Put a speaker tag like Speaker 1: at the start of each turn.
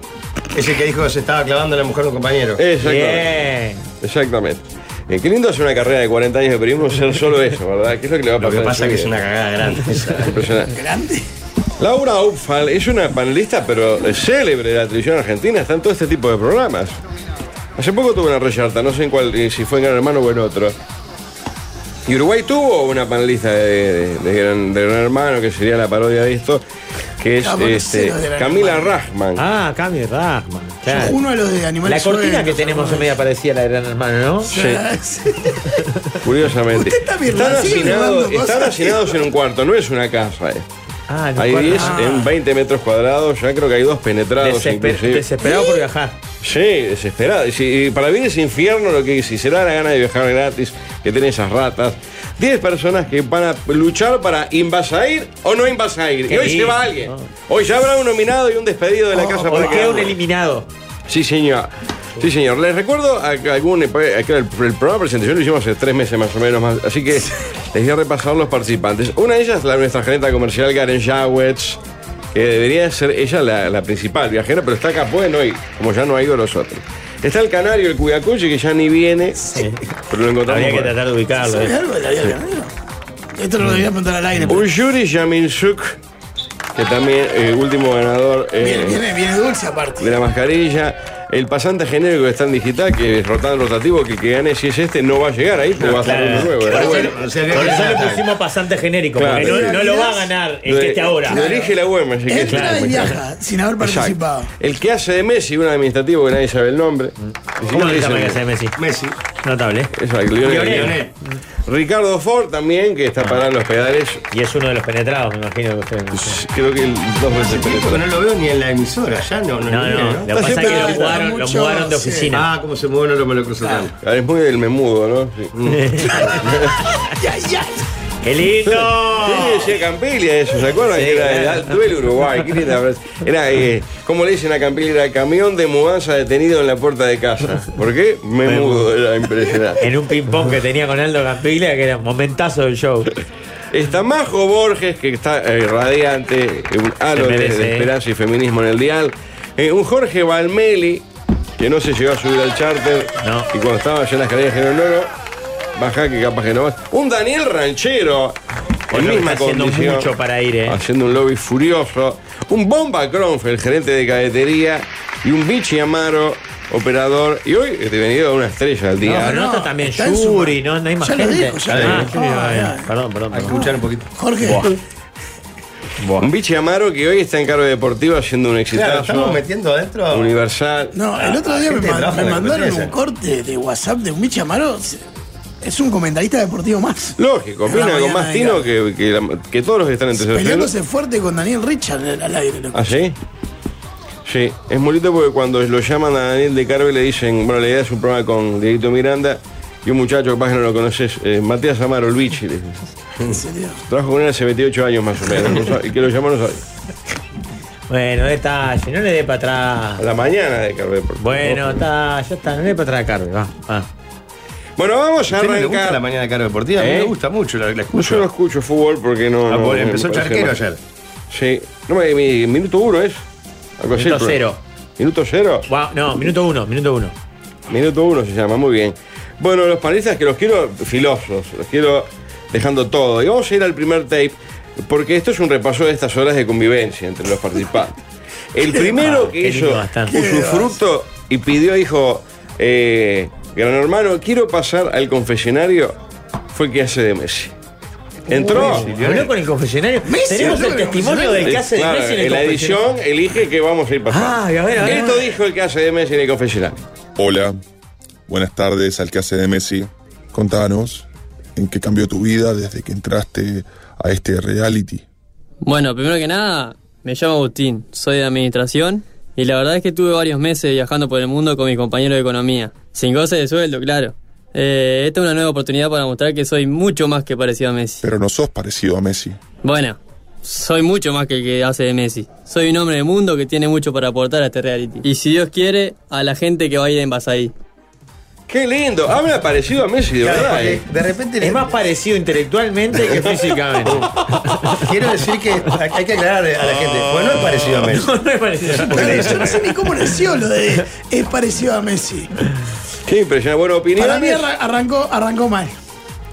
Speaker 1: Ese que dijo que se estaba clavando a la mujer de un compañero.
Speaker 2: Eh. Bien.
Speaker 3: Exactamente. Exactamente. Eh, qué lindo hacer una carrera de 40 años de periodismo ser solo eso, ¿verdad? ¿Qué es lo que le va a
Speaker 1: Lo
Speaker 3: pasar?
Speaker 1: que
Speaker 3: en
Speaker 1: pasa
Speaker 3: su
Speaker 1: es que es
Speaker 3: vida?
Speaker 1: una cagada grande. esa.
Speaker 3: Impresionante.
Speaker 4: Grande.
Speaker 3: Laura Upfal es una panelista, pero célebre de la televisión argentina. Está en todo este tipo de programas. Hace poco tuvo una reyerta, no sé en cuál, eh, si fue en Gran Hermano o en otro. Y Uruguay tuvo una panelista de, de- de gran, de Gran Hermano, que sería la parodia de esto, que es
Speaker 4: Vámonos,
Speaker 3: este,
Speaker 4: cero de Gran
Speaker 3: Camila
Speaker 4: Hermano.
Speaker 3: Rachman.
Speaker 2: Ah, Cami Rahman.
Speaker 3: Ah.
Speaker 2: claro.
Speaker 4: Uno de los de animales.
Speaker 2: La cortina que
Speaker 4: sueltos,
Speaker 2: tenemos es
Speaker 4: ¿no?
Speaker 2: media parecida a la de Gran Hermano, ¿no?
Speaker 4: Sí.
Speaker 3: Curiosamente.
Speaker 4: Usted está bien,
Speaker 3: están
Speaker 4: sigue
Speaker 3: hacinados-
Speaker 4: grabando cosas.
Speaker 3: están hacinados en un cuarto, no es una casa. eh.
Speaker 2: Ah,
Speaker 3: Hay 10 en 20 metros cuadrados, ya creo que hay dos penetrados inclusive.
Speaker 2: Desesperado por viajar.
Speaker 3: Sí, desesperado. Y si- y para mí es infierno lo que si se da la gana de viajar gratis, que tienen esas ratas. 10 personas que van a luchar para invasair o no invasair. Y
Speaker 2: Qué
Speaker 3: hoy se
Speaker 2: lindo.
Speaker 3: va alguien. Hoy ya habrá un nominado y un despedido de la casa
Speaker 2: Hoy
Speaker 3: para
Speaker 2: Oh, queda
Speaker 3: cada
Speaker 2: un
Speaker 3: uno.
Speaker 2: eliminado.
Speaker 3: Sí, señor. Sí, señor. Les recuerdo a- a algún, a que el, el programa de presentación lo hicimos hace tres meses más o menos. más- así que les voy a repasar los participantes. Una de ellas, la, nuestra gerente comercial Karen Jawetz, que debería ser ella la, la principal viajera, pero está acá, puede no ir, como ya no ha ido los otros. Está el canario, el Cuyacuchi, que ya ni viene, pero lo encontramos.
Speaker 2: Habría que
Speaker 3: por ahí.
Speaker 2: tratar de ubicarlo.
Speaker 4: ¿Sabe
Speaker 2: eh.
Speaker 4: algo de la vida de Camilo? Esto no lo voy a preguntar al aire. pero-
Speaker 3: Un Yuri Yaminsuk, que también eh, último ganador. eh,
Speaker 4: Viene, viene, viene dulce aparte.
Speaker 3: de la mascarilla, el pasante genérico que está en digital, que es rotando rotativo, que el que gane si es este no va a llegar ahí, porque va a ser
Speaker 2: claro.
Speaker 3: uno nuevo. ¿verdad?
Speaker 1: Bueno, o sea,
Speaker 2: Por eso le
Speaker 1: que-
Speaker 2: pusimos pasante genérico,
Speaker 3: Claro.
Speaker 2: porque no, no lo va a ganar el que esté ahora.
Speaker 3: Lo dirige la UEM, así que
Speaker 4: Entra y viaja sin haber participado.
Speaker 3: Exacto. El que hace de Messi, un administrativo que nadie sabe el nombre. Ni
Speaker 2: Mm. ¿Cómo
Speaker 3: siquiera
Speaker 2: le
Speaker 3: dicen-
Speaker 2: llama que hace Messi?
Speaker 1: Messi.
Speaker 2: Notable. ¿eh?
Speaker 3: Exacto, Lionel
Speaker 2: Lionel.
Speaker 3: Messi. Ricardo Ford también, que está parando los pedales. Pues,
Speaker 2: Y es uno de los penetrados, me imagino que ustedes. no sé.
Speaker 3: Creo que el- dos veces
Speaker 1: Porque
Speaker 3: penetró.
Speaker 1: no lo veo ni en la emisora, ya no,
Speaker 2: No,
Speaker 1: no, ni
Speaker 2: no,
Speaker 1: idea,
Speaker 2: lo
Speaker 1: ¿no?
Speaker 2: que pasa es que lo
Speaker 4: siempre-
Speaker 2: mudaron, lo
Speaker 4: mucho-
Speaker 2: mudaron de
Speaker 4: sí.
Speaker 2: oficina.
Speaker 1: Ah, cómo se mueve, no me lo cruzo tanto.
Speaker 3: Ah, Es muy del memudo, ¿no? Sí.
Speaker 2: Mm.
Speaker 4: Ay, ay, ay.
Speaker 2: ¡Qué lindo!
Speaker 3: Sí, decía Campiglia eso, ¿se acuerdan?
Speaker 2: Sí, eh.
Speaker 3: que era
Speaker 2: claro.
Speaker 3: el duelo Uruguay. qué linda frase. Era, eh, ¿cómo le dicen a Campiglia? Era camión de mudanza detenido en la puerta de casa. ¿Por qué? Me mudo, era impresionante.
Speaker 2: En un ping-pong que tenía con Aldo Campiglia, que era un momentazo del show.
Speaker 3: Está Majo Borges, que está eh, radiante, eh, un halo
Speaker 2: Se
Speaker 3: de,
Speaker 2: merece,
Speaker 3: de
Speaker 2: eh.
Speaker 3: esperanza y feminismo en el dial. Eh, un Jorge Valmeli, que no se llegó a subir al charter
Speaker 2: No.
Speaker 3: y cuando estaba allá en las escaleras dijeron, no, no, Baja que capaz que no vas. Un Daniel Ranchero.
Speaker 2: Hoy
Speaker 3: En
Speaker 2: lo
Speaker 3: misma
Speaker 2: está haciendo
Speaker 3: condición.
Speaker 2: mucho para ir, eh.
Speaker 3: Haciendo un lobby furioso. Un Bomba Cronf, el gerente de cadetería. Y un Bichi Amaro, operador. Y hoy te he venido a una estrella al
Speaker 2: No,
Speaker 3: día.
Speaker 2: pero no, está también
Speaker 4: está en su-
Speaker 2: Yuri, no, no hay más
Speaker 4: Ya lo
Speaker 2: gente.
Speaker 4: dijo, ya
Speaker 1: lo
Speaker 2: Ah,
Speaker 1: dijo.
Speaker 2: Yuri,
Speaker 4: Ay,
Speaker 2: ah,
Speaker 4: ay.
Speaker 2: Perdón, perdón.
Speaker 1: A
Speaker 2: perdón.
Speaker 1: escuchar un poquito.
Speaker 4: Jorge,
Speaker 3: Un Bichi Amaro que hoy está en cargo deportivo haciendo un
Speaker 1: Claro, estamos
Speaker 3: exitazo
Speaker 1: metiendo adentro.
Speaker 3: universal.
Speaker 4: no, el
Speaker 1: Ah,
Speaker 4: otro día me,
Speaker 1: gente
Speaker 4: man-
Speaker 1: trabaja
Speaker 4: me
Speaker 1: en la
Speaker 4: mandaron un
Speaker 1: competencia.
Speaker 4: corte de WhatsApp de un Michi Amaro. Es un comentarista deportivo más.
Speaker 3: Lógico,
Speaker 4: En la
Speaker 3: viene con
Speaker 4: mañana,
Speaker 3: más tino
Speaker 4: venga.
Speaker 3: que, que la- que todos los que están en tercer
Speaker 4: Peleándose fuerte con Daniel Richard al al aire. loco.
Speaker 3: ¿Ah, sí? Sí, es muy lindo porque cuando lo llaman a Daniel de Carve le dicen, bueno, la idea es un programa con Dieguito Miranda y un muchacho que capaz que no lo conoces, eh, Matías Amaro, el bichi. le dicen.
Speaker 4: En serio.
Speaker 3: Trabajo con él hace 28 años más o menos, no sabe- y que lo llamó no sabe.
Speaker 2: Bueno, detalle, no le dé para
Speaker 3: A
Speaker 2: atrás.
Speaker 3: la mañana de Carve. por favor.
Speaker 2: Bueno, está, ya está, no le dé para atrás, Carmen, va. va.
Speaker 3: Bueno, vamos a
Speaker 1: ¿Usted no le gusta la
Speaker 3: arrancar.
Speaker 1: mañana de cargo deportiva? A mí
Speaker 3: ¿Eh?
Speaker 1: me gusta mucho, la, la
Speaker 3: No, yo no
Speaker 1: escucho.
Speaker 3: escucho fútbol porque no...
Speaker 1: Ah,
Speaker 3: no-
Speaker 1: bueno,
Speaker 3: no
Speaker 1: empezó
Speaker 3: me parece
Speaker 1: Charquero
Speaker 3: mal.
Speaker 1: ayer.
Speaker 3: Sí. No, mi, mi- minuto uno es. Algo así,
Speaker 2: Minuto
Speaker 3: pero-
Speaker 2: cero.
Speaker 3: ¿Minuto cero?
Speaker 2: Va, no, minuto uno, minuto uno.
Speaker 3: Minuto uno se llama, muy bien. Bueno, los panelistas que los quiero filosos, los quiero dejando todo. Y vamos a ir al primer tape, porque esto es un repaso de estas horas de convivencia entre los participantes. El primero
Speaker 2: bárbaro,
Speaker 3: que
Speaker 2: qué lindo
Speaker 3: hizo
Speaker 2: bastante.
Speaker 3: usufructo y pidió, dijo, eh, gran hermano, quiero pasar al confesionario, fue el que hace de Messi. Entró.
Speaker 2: Habló con el confesionario.
Speaker 4: Messi,
Speaker 2: Tenemos
Speaker 4: habló
Speaker 2: el
Speaker 4: con el
Speaker 2: testimonio del que hace de
Speaker 3: Claro,
Speaker 2: Messi en el
Speaker 3: Ah, en la
Speaker 2: confesionario.
Speaker 3: edición elige que vamos a ir pasando.
Speaker 2: Ah, a ver, a ver, a ver.
Speaker 3: Esto dijo el que hace de Messi en el confesionario.
Speaker 5: Hola, buenas tardes al que hace de Messi. Contanos en qué cambió tu vida desde que entraste a este reality.
Speaker 6: Bueno, primero que nada, me llamo Agustín, soy de administración y la verdad es que tuve varios meses viajando por el mundo con mi compañero de economía, sin goce de sueldo, claro. Eh, esta es una nueva oportunidad para mostrar que soy mucho más que parecido a Messi.
Speaker 5: Pero no sos parecido a Messi.
Speaker 6: Bueno, soy mucho más que el que hace de Messi. Soy un hombre de mundo que tiene mucho para aportar a este reality. Y si Dios quiere, a la gente que va a ir en Basaí.
Speaker 3: Qué lindo. Ah, Habla parecido a Messi, de
Speaker 1: Claro,
Speaker 3: verdad.
Speaker 1: porque
Speaker 3: eh.
Speaker 1: de repente le-
Speaker 2: Es más parecido intelectualmente que físicamente.
Speaker 1: quiero decir que hay que aclarar a la gente. Pues no es parecido a Messi.
Speaker 2: no, no es parecido.
Speaker 1: Porque
Speaker 4: Yo no sé ni cómo nació lo de es parecido a Messi.
Speaker 3: Qué impresionante. Buena opinión.
Speaker 4: Para mí arra- arrancó, arrancó mal.